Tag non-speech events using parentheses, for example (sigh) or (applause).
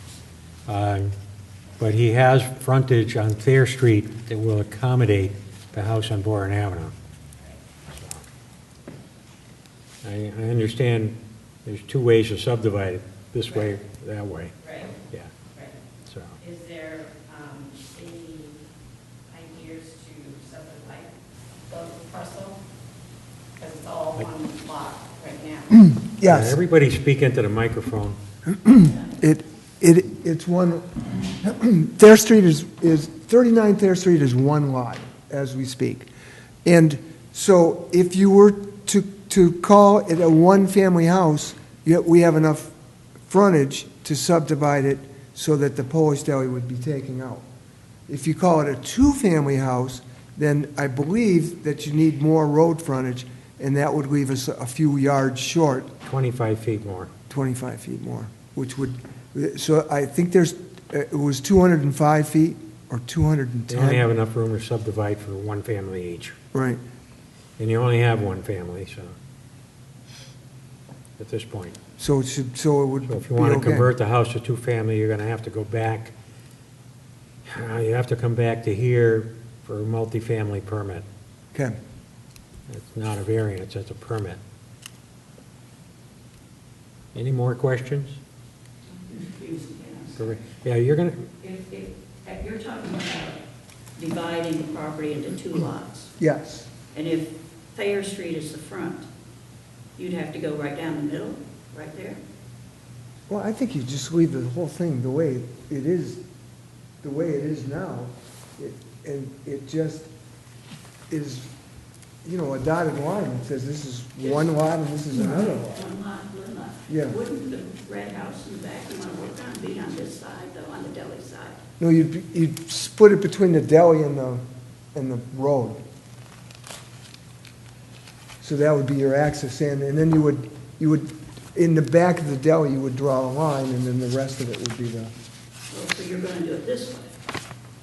okay? Um, But he has frontage on Thayer Street that will accommodate the house on Bourne Avenue. I, I understand there's two ways to subdivide it, this way, that way, Right, yeah, right. so. Is there, um, any ideas to something like the parcel? Because it's all one lot right now. Yes. Uh, Everybody speak into the microphone. It, it, it's one, (clears throat) Thayer Street is, is, 39 Thayer Street is one lot as we speak. And so if you were to, to call it a one-family house, yet we have enough frontage to subdivide it so that the Polish deli would be taken out. If you call it a two-family house, then I believe that you need more road frontage, and that would leave us a few yards short 25 feet more. 25 feet more, which would, so I think there's, uh, it was 205 feet or They only have 210? enough room to subdivide for one family each, Right. and you only have one family, so, at this point. So it should, so it would So be if you want to convert okay. the house to two-family, you're going to have to go back, uh, you have to come back to here for a multifamily permit. Okay, It's not a variance, it's a permit. Any more questions? Excuse me, I'm sorry. Yeah, you're going to, If, if, if you're talking about dividing the property into two lots, yes. and if Thayer Street is the front, you'd have to go right down the middle, right there? Well, I think you just leave the whole thing the way it is, the way it is now. It- And it just is, you know, a dotted line that says this is one lot and this is another lot. One lot, one lot. Yeah. Wouldn't the red house in the back you want to work on be on this side, though, on the deli side? No, you'd, be- you'd split it between the deli and the, and the road. So that would be your access in, and then you would, you would, in the back of the deli, you would draw a line, and then the rest of it would be the, Oh, so you're going to do it this way?